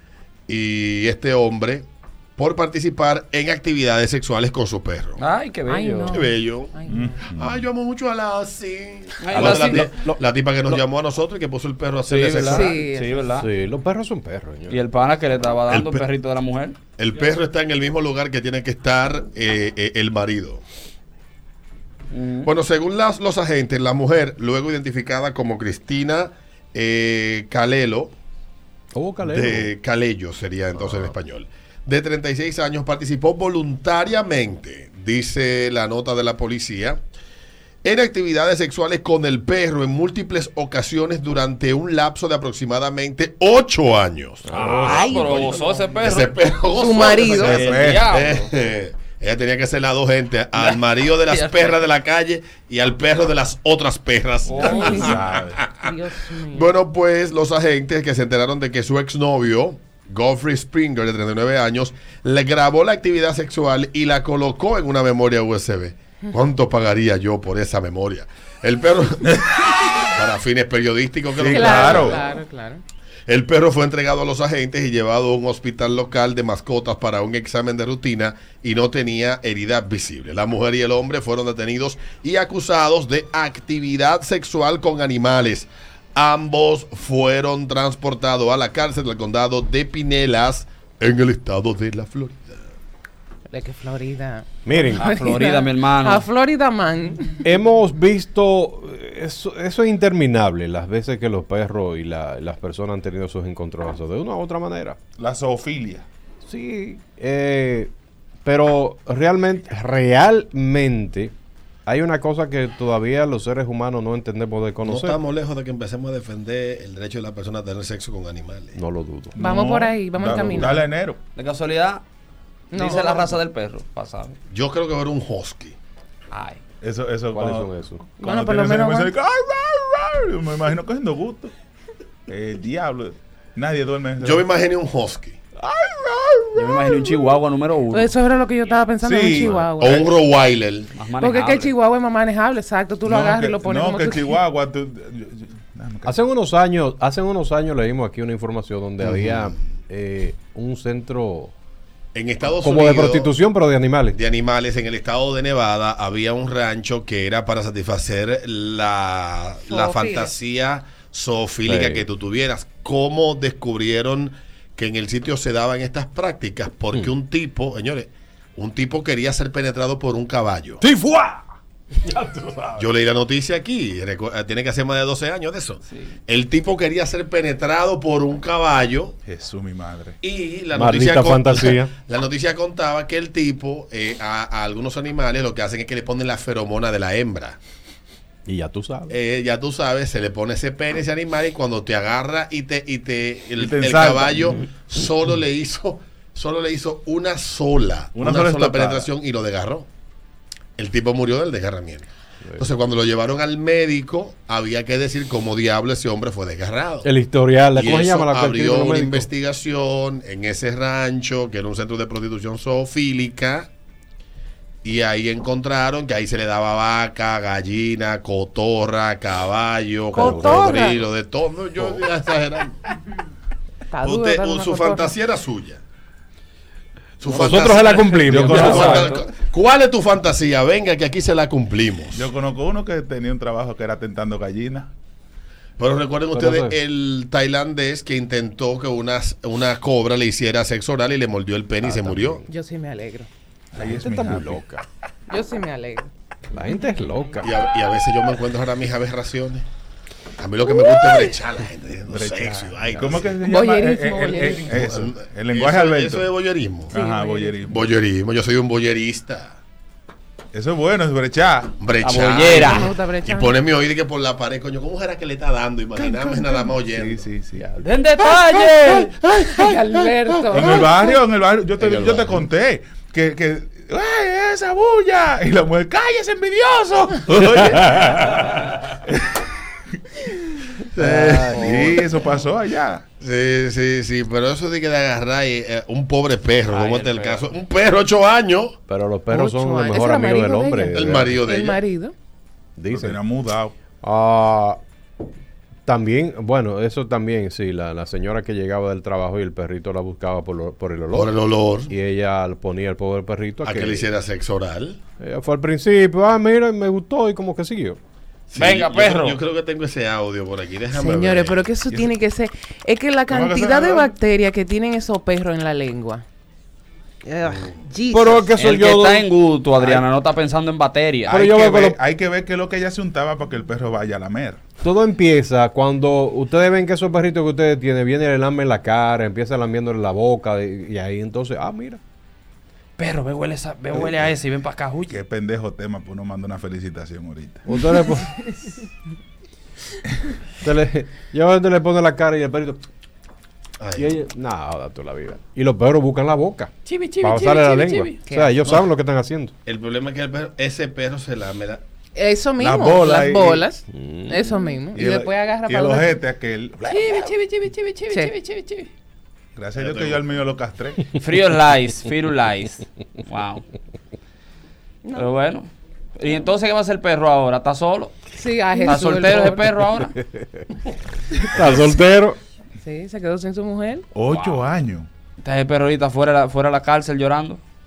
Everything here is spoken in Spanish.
y este hombre por participar en actividades sexuales con su perro. Ay, qué Ay, bello. no. Qué bello. Ay, Mm. Ay, yo amo mucho a Lassie. Ay, Acuérdate Lassie, la, ti- lo- lo- la tipa que nos lo- llamó a nosotros y que puso el perro a Sí, hacerle ¿verdad? sexo. Sí, Sí, eso ¿verdad? Sí, los perros son perros. señor. Ah. Y el pana que le estaba dando pe- el perrito de la mujer. El perro está en el mismo lugar que tiene que estar eh, eh, el marido. Bueno, según las, los agentes, la mujer, luego identificada como Cristina eh, Calelo, Oh, Calero. de Calello sería entonces en español, de 36 años, participó voluntariamente, dice la nota de la policía, en actividades sexuales con el perro en múltiples ocasiones durante un lapso de aproximadamente 8 años. Ah. Ay, Ah, pero gozó ese perro. Ese perro gozó de marido. ese El perro. diablo. Eh, Ella tenía que ser las dos gente, al marido de las perras de la calle y al perro de las otras perras. Oh, Dios mío. Bueno, pues los agentes que se enteraron de que su exnovio, Godfrey Springer, de 39 años, le grabó la actividad sexual y la colocó en una memoria USB. ¿Cuánto pagaría yo por esa memoria? El perro, para fines periodísticos, que lo- claro. Claro, claro. el perro fue entregado a los agentes y llevado a un hospital local de mascotas para un examen de rutina y no tenía herida visible. La mujer y el hombre fueron detenidos y acusados de actividad sexual con animales. Ambos fueron transportados a la cárcel del condado de Pinelas en el estado de la Florida. Es que Florida. Miren, A Florida, mi hermano. A Florida, man. hemos visto. Eso, eso es interminable las veces que los perros y la- las personas han tenido sus encontronazos de una u otra manera. La zoofilia. Sí, eh, pero realmente, realmente hay una cosa que todavía los seres humanos no entendemos de conocer. No, lejos de que empecemos a defender el derecho de la persona a tener sexo con animales. lo dudo. Vamos por ahí, vamos dale, en camino. Dale enero. De casualidad, No. dice la raza del perro. Pasado. Yo creo que era un husky. Ay. Eso, eso. ¿Cuáles cuando- son esos? Ah. cuando Bueno, por lo tiene esa menos emoción de que, "Ay, ay, ay", Me imagino cogiendo gusto. El diablo. Nadie duerme. en esa- Yo me imaginé un husky. Yo me imagino un chihuahua número uno. Eso era lo que yo estaba pensando en Sí. un chihuahua. O un Rottweiler. Más Porque es que el manejable. chihuahua es más manejable, exacto. Tú lo No, agarras que- y lo pones No, como que tú Chihuahua. tú- yo- yo- dame que- Hace unos años, hace unos años leímos aquí una información donde había eh, un centro En Estados como de Unidos. prostitución, pero de animales. de animales en el estado de Nevada había un rancho que era para satisfacer la, la Zoofilia. fantasía zoofílica Sí. que tú tuvieras. ¿Cómo descubrieron que en el sitio se daban estas prácticas? Mm. Porque un tipo, señores, un tipo quería ser penetrado por un caballo. ¡Sí, fuá! Ya tú sabes. Yo leí la noticia aquí, recu- tiene que hacer más de 12 años de eso. El tipo quería ser penetrado por un caballo. Jesús, mi madre. Y la noticia, Maldita con- fantasía. la noticia contaba que el tipo, eh, a, a algunos animales lo que hacen es que le ponen la feromona de la hembra. Y ya tú sabes. Eh, ya tú sabes, se le pone ese pene a ese animal y cuando te agarra y te, y te, el, Y te el ensalta. caballo solo le hizo, solo le hizo una sola, una, Una sola sola estocada. penetración y lo desgarró. El tipo murió del desgarramiento. Entonces cuando lo llevaron al médico, había que decir cómo diablo ese hombre fue desgarrado. El historial, la Y cosa eso llama la abrió cuestión una médico. investigación en ese rancho, que era un centro de prostitución zoofílica, y ahí encontraron que ahí se le daba vaca, gallina, cotorra, caballo, Cotorra. cocodrilo, de todo. Yo ya exagerando. Está duro, Usted- dale su una cotorra. fantasía era suya. Su Nosotros se la cumplimos. Yo su ya conozco- sabes. fanta- ¿Cuál es tu fantasía? Venga, que aquí se la cumplimos. Yo conozco uno que tenía un trabajo que era tentando gallinas. Pero recuerden Pero ustedes sé. el tailandés que intentó que una, una cobra le hiciera sexo oral y le mordió el Ah, pene y se murió. Yo sí me alegro. Ahí es Esta mi está muy happy. loca. Yo sí me alegro. La gente es loca. Y a, y a veces yo me encuentro ahora mis aberraciones. A mí lo que me gusta es brechar a la gente. diciendo Brechar. sexo y vaina. ¿Cómo que se llama? Boyerismo, Eh, eh, eh, boyerismo. eh, eso, el lenguaje eso, Alberto. Ah. Eso es boyerismo. Ajá, boyerismo. Boyerismo, yo soy un boyerista. Eso es bueno, es brechar. Brechar. La boyera. Me gusta Y brechar. ponerme oír que por la pared, coño, ¿cómo será que le está dando? Imaginame nada más Sí, oyendo. sí, sí. ¡Den detalle! Ay, Alberto. En el barrio, en el barrio, yo te, En el yo te barrio. conté que, que ¡ay, esa bulla! Y la mujer, ¡cállese, envidioso! Oye. Eh, Sí, eso pasó allá. Sí, sí, sí, pero eso de que de agarrar y, eh, un pobre perro, Ay, como el este el perro. caso. Un perro, ocho años. Pero los perros Ocho son los años. mejores ¿Ese era amigos del marido de hombre. ella? El marido de El ella. marido. Lo Dicen. tenía mudado. Ah, también, bueno, eso también, sí. La, la señora que llegaba del trabajo y el perrito la buscaba por, lo- por el olor. Por el olor. Y ella le ponía al pobre perrito A que le hiciera sexo oral. Ella fue al principio, ah, mira, me gustó y como que siguió. Sí, Venga, yo perro. creo- Yo creo que tengo ese audio por aquí. Déjame Señores, ver. pero que eso tiene que ser. Es que la ¿Cómo que cantidad se de llama? bacterias que tienen esos perros en la lengua. Ugh, Jesus. Pero es que eso El yo. que doy- está en gusto, Adriana, no está pensando en batería. Pero hay, yo que veo que ver, lo- hay que ver qué es lo que ella se untaba para que el perro vaya a lamer. Todo empieza cuando ustedes ven que esos perritos que ustedes tienen vienen y le lamen la cara, empiezan lamiéndole la boca y, y ahí entonces, ah, mira. Perro, ve huele, esa- ve, huele a ese y ven para acá, huye. Qué pendejo tema, pues uno manda una felicitación ahorita. Usted le pone. Usted le- yo a veces le pone la cara y el perrito. Ay, Y ella, nada, toda la vida. Y los perros buscan la boca. Chibi, para pasarle la lengua. O sea, ellos saben lo que están haciendo. El problema es que el perro, ese perro se lame la... Eso mismo. Las Las bolas bolas. y- Eso mismo. Y, el- después agarra Y el los ojete aquel. Chibi, chibi, chibi, chibi, chibi, Sí. chibi, chibi, chibi. Gracias a Dios que yo al mío lo castré. Frío lies, frío lies. Wow. Pero bueno. ¿Y entonces qué va a hacer el perro ahora? ¿Está solo? Sí, a ¿Está Jesús, el soltero ese pobre. perro ahora? Está soltero. Sí, se quedó sin su mujer. Ocho años. Está el perro ahorita fuera, de la- fuera de la cárcel llorando.